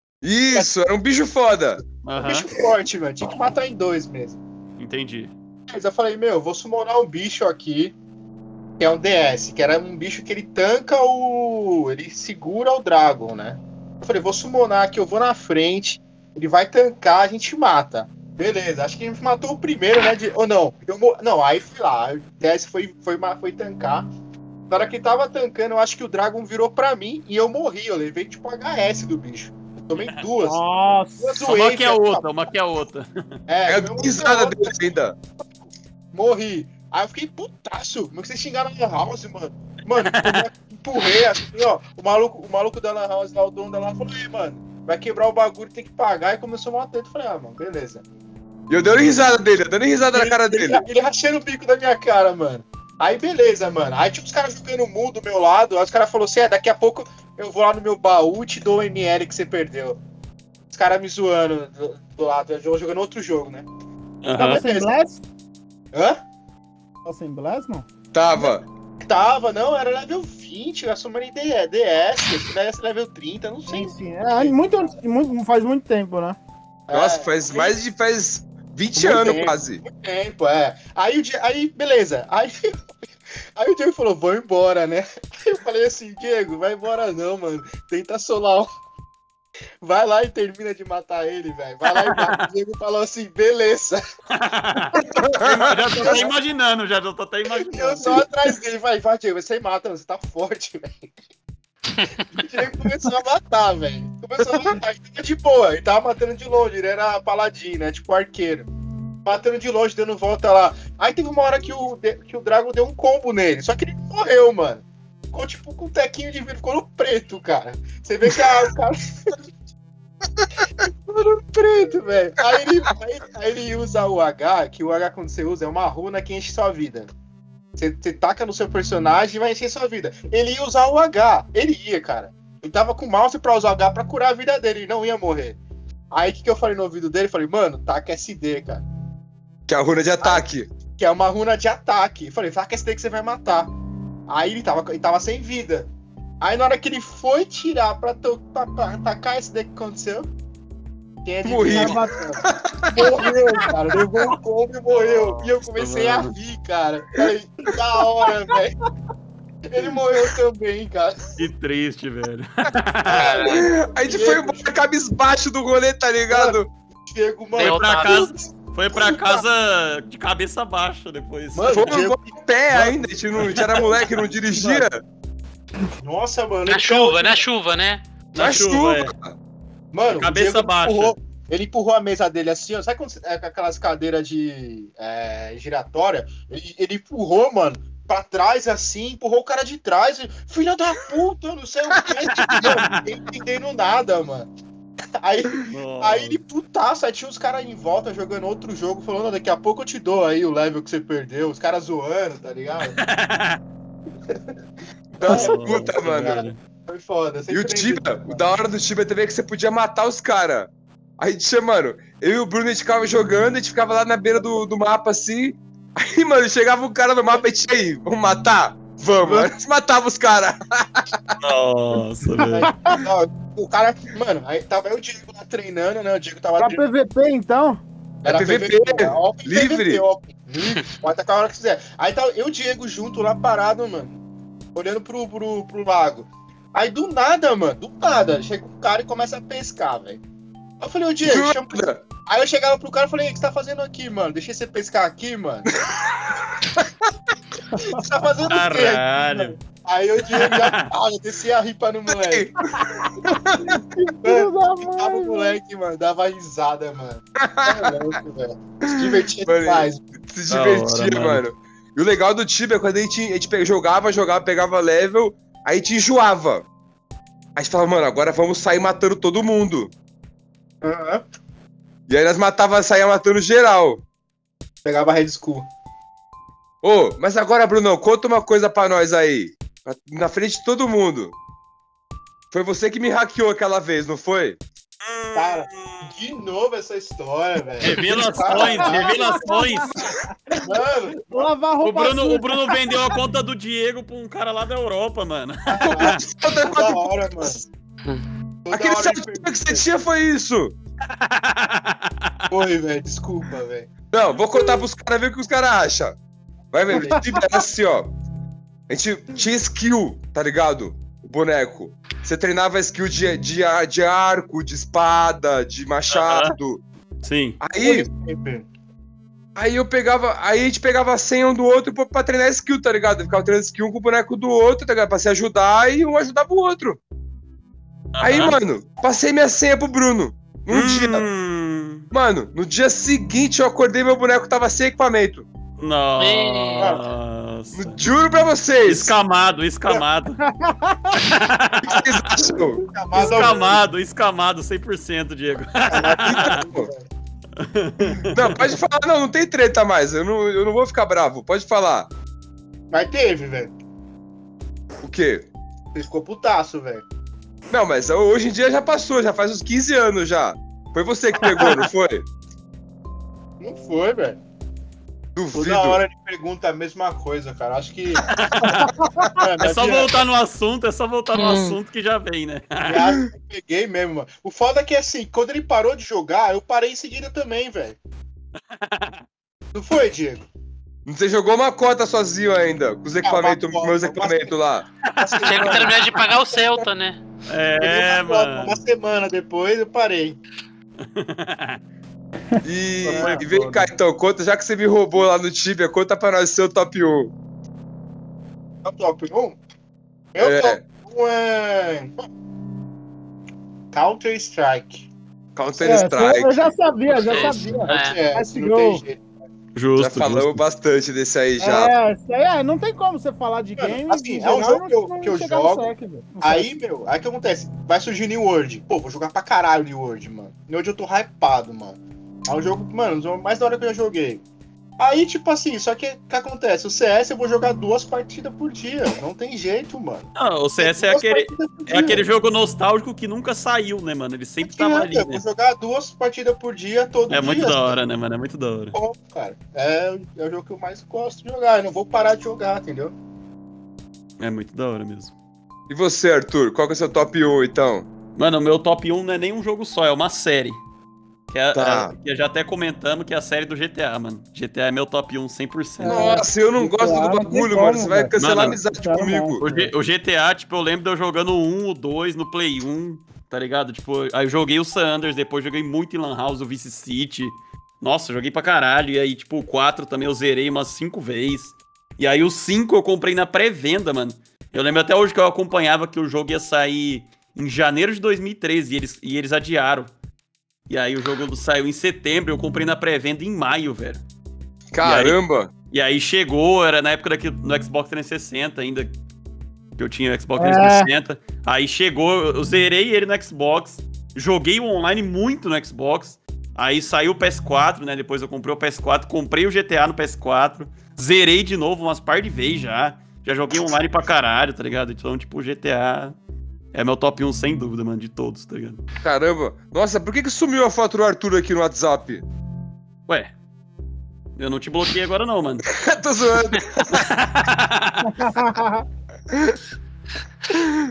Isso, era um bicho foda. Aham, um Bicho forte, mano. Tinha que matar em dois mesmo. entendi. Beleza, eu falei, meu, vou summonar um bicho aqui, que é um DS, que era um bicho que ele tanca o. Ele segura o Dragon, né? Eu falei, vou summonar aqui, eu vou na frente, ele vai tancar, a gente mata. Beleza, acho que a gente matou o primeiro, né? de- Ou não, eu mo- não, aí fui lá, o DS foi, foi, ma- foi tancar. Na hora que ele tava tancando, eu acho que o Dragon virou pra mim e eu morri, eu levei tipo HS do bicho. Eu tomei duas. Nossa. duas Uma que é waves, outra, uma que é outra. É, É eu a risada morri, dele ainda. Morri. Aí eu fiquei putaço. Como é que vocês xingaram a Lan House, mano? Mano, eu empurrei assim, ó. O maluco, o maluco da Lan House lá, o dono da Lan House, falou, ei, mano, vai quebrar o bagulho, tem que pagar. E começou a matar. Eu falei, ah, mano, beleza. E eu dei risada dele, eu dando risada na cara dele. Ele, ele rachando o bico da minha cara, mano. Aí beleza, mano. Aí tinha os caras jogando o mundo do meu lado. Aí os caras falaram assim: é, daqui a pouco eu vou lá no meu baú e te dou o ML que você perdeu. Os caras me zoando do, do lado, eu jogando outro jogo, né? Tava Aham. sem bless? Hã? Tava Uhum. Tá sem bless, não? Tava. Tava, não, era level 20, eu assumi DS, DS, DS level 30, não sei. Sim, sim. É, muito, antes- muito, faz muito tempo, né? Nossa, É, faz aí- mais de faz 20 Muito anos tempo. quase. Tempo, é. Aí o Di- aí, beleza. Aí, aí o Diego falou, vou embora, né? Aí eu falei assim, Diego, vai embora não, mano. Tenta solar um. Vai lá e termina de matar ele, velho. Vai lá e mata. O Diego falou assim, beleza. já tô até imaginando, já, já tô até Eu imaginando. só atrás dele, vai, vai, Diego, você mata, você tá forte, velho. O Diego começou a matar, velho. Começou a matar, ele tava de boa, ele tava matando de longe, ele era paladino, né? Tipo arqueiro. Matando de longe, dando volta lá. Aí teve uma hora que o, de- que o Drago deu um combo nele, só que ele morreu, mano. Ficou tipo com um tequinho de vidro, ficou no preto, cara. Você vê que a, o cara. Ficou no preto, velho. Aí ele, aí, aí ele usa o H, que o H quando você usa é uma runa que enche sua vida. Você, você taca no seu personagem e vai encher sua vida. Ele ia usar o H. Ele ia, cara. Ele tava com o mouse pra usar o H pra curar a vida dele. Ele não ia morrer. Aí o que, que eu falei no ouvido dele? Falei, mano, taca SD, cara. Que é a runa de ataque. Que é uma runa de ataque. Eu falei, taca SD que você vai matar. Aí ele tava, ele tava sem vida. Aí na hora que ele foi tirar pra, to- pra, pra atacar SD que aconteceu. Quem é de Morri. Tava- Morreu, cara. Levou um o combo e morreu. E eu comecei a rir, cara. Falei, que da hora, velho. Ele morreu também, cara. Que triste, velho. A gente foi embora cabisbaixo do rolê, tá ligado? Chega uma. Tem Foi pra Otário. casa, foi pra casa de cabeça baixa depois. Mano, Foi Diego- embora em pé ainda, a gente, não, a gente era moleque, não dirigia. Nossa, mano. Na então, chuva, na chuva, né? Na chuva. é. Mano, o Cabeça Diego baixa. empurrou- ele empurrou a mesa dele assim, ó. Sabe quando você- é, com aquelas cadeiras de é, giratória? Ele, ele empurrou, mano, pra trás assim, empurrou o cara de trás. e, Filha da puta, não sei o que. Não, não entendendo nada, mano. Aí, Nossa. aí ele putaço, aí tinha os caras em volta jogando outro jogo, falando, "Não, daqui a pouco eu te dou aí o level que você perdeu, os caras zoando, tá ligado? Nossa, Nossa, puta, mano. velho. Foi foda. E o sempre Tibia, lembro, o da hora do Tibia também é que você podia matar os caras. Aí tinha, mano, eu e o Bruno a gente ficava jogando, a gente ficava lá na beira do, do mapa assim. Aí, mano, chegava um cara no mapa e tinha aí, vamos matar? Vamos. Aí Eles matavam os caras. Nossa, velho. Não, o cara, mano, aí tava eu e o Diego lá treinando, né? O Diego tava Pra treinando. PVP, então? É PVP, né? Open livre. PVP, open. Livre, Pode atacar a hora que quiser. Aí tá eu e o Diego junto lá parado, mano. Olhando pro, pro, pro lago. Aí do nada, mano, do nada, chega um cara e começa a pescar, velho. Aí Eu falei, ô Diego, chama... Aí eu chegava pro cara e falei, o que você tá fazendo aqui, mano? Deixei você pescar aqui, mano. você tá fazendo o quê? aqui? Caralho. Aí o Diego já ah, já descia a ripa no moleque. É. Filho da Tava o mãe. moleque, mano, dava risada, mano. Tá louco, velho. Se divertia Mano, demais, se Da hora, divertia, mano. mano. E o legal do Tibia é quando a gente, a gente pe- jogava, jogava, pegava level, aí te enjoava. Aí a gente falava, mano, agora vamos sair matando todo mundo. Aham. E aí nós matava, saía matando geral. Pegava Red School. Ô, mas agora, Brunão, conta uma coisa pra nós aí. Pra- Na frente de todo mundo. Foi você que me hackeou aquela vez, não foi? Cara, de novo essa história, velho. Revelações, revelações. Mano, Lavar O roupa Bruno, o suja. Bruno vendeu a conta do Diego pra um cara lá da Europa, mano. toda hora, mano. Toda Aquele hora seu ele tiro pergunta. que você tinha foi isso. Foi, velho, desculpa, velho. Não, vou contar pros caras ver o que os caras acham. Vai ver, tipo, era assim, ó. A gente tinha skill, tá ligado? O boneco. Você treinava skill de, de, ar- de arco, de espada, de machado. Sim. Aí, aí eu pegava. Aí a gente pegava a senha um do outro pra, pra treinar skill, tá ligado? Eu ficava treinando skill um com o boneco do outro, tá ligado? Pra se ajudar e um ajudava o outro. Aí, Aham. mano, passei minha senha pro Bruno. Um dia. Hum, Mano, no dia seguinte eu acordei meu boneco tava sem equipamento. Nossa. Juro pra vocês. Escamado, escamado. O que vocês acham? Escamado, escamado, 100%, Diego. Então, Não, pode falar, não, não tem treta mais. Eu não, eu não vou ficar bravo. Pode falar. Mas teve, velho. O quê? Você ficou putaço, velho. Não, mas hoje em dia já passou, já faz uns 15 anos já. Foi você que pegou, não foi? Não foi, velho. Duvido. Toda hora ele pergunta a mesma coisa, cara. Acho que. Mano, É só adianta. voltar no assunto, é só voltar no Hum. assunto que já vem, né? Eu acho que eu peguei mesmo, mano. O foda é que assim, quando ele parou de jogar, eu parei em seguida também, velho. Não foi, Diego? Você jogou uma cota sozinho ainda, com os equipamentos, É, uma cota, meus uma equipamentos lá. Assim, Tinha que mano, terminar de pagar o Celta, né? É, peguei uma foto, mano. Uma semana depois eu parei. E, Ah, é e vem cá então, conta, já que você me roubou lá no Tibia, conta pra nós seu top 1. É o top 1? Meu É, top 1 é. Counter Strike. Counter É, Strike. eu já sabia, já É, sabia. É. É, Mas não tem chegou. jeito. Justo. né? Já falamos justo. bastante desse aí já. É, isso aí, é, não tem como você falar de Mano, game. assim, em é um geral, jogo que eu- não que eu chegar no jogo, sec, velho. No Aí, meu, aí o que acontece? Vai surgir New World. Pô, vou jogar pra caralho New World, mano. New World eu tô hypado, mano. É um jogo, mano, o jogo mais da hora que eu já joguei. Aí, tipo assim, só que o que acontece? O CS eu vou jogar duas partidas por dia. Não tem jeito, mano. Não, o CS é Duas aquele, partidas por é dia. aquele jogo nostálgico que nunca saiu, né, mano? Ele sempre É Não tava ali, adianta, eu né? vou jogar duas partidas por dia todo dia. assim, É muito da hora, né, mano? É muito da hora. Bom, cara. É, é o jogo que eu mais gosto de jogar. Eu não vou parar de jogar, entendeu? É muito da hora mesmo. E você, Arthur, qual que é o seu top 1 então? um Mano, o meu top 1 não é nem um jogo só, é uma série. Que é- Tá. é- que já até comentamos que é a série do GTA, mano. GTA é meu top 1 É, 100%. Nossa, eu não Cara, gosto do não tem bagulho, como, mano. Você vai velho. tá cancelar Mano, a amizade não. comigo. O, G- o GTA, tipo, eu lembro de eu jogando o 1, o 2 no Play 1, tá ligado? Tipo, aí eu joguei o San Andreas, depois joguei muito em Lan House, o Vice City. Nossa, joguei pra caralho. E aí, tipo, o 4 também eu zerei umas 5 vezes. E aí o 5 eu comprei na pré-venda, mano. Eu lembro até hoje que eu acompanhava que o jogo ia sair em janeiro de 2013 e eles, e eles adiaram. E aí o jogo saiu em setembro, eu comprei na pré-venda em maio, velho. Caramba. E aí chegou, era na época daqui, no Xbox 360 ainda, que eu tinha o Xbox É. 360. Aí chegou, eu zerei ele no Xbox, joguei o online muito no Xbox. Aí saiu o PS4, né? Depois eu comprei o PS4, comprei o GTA no PS4, zerei de novo umas par de vezes já. Já joguei online pra caralho, tá ligado? Então, tipo, o GTA é meu top 1 sem dúvida, mano, de todos, tá ligado? Caramba. Nossa, por que, que sumiu a foto do Arthur aqui no WhatsApp? Ué, eu não te bloqueei agora não, mano. Tô zoando.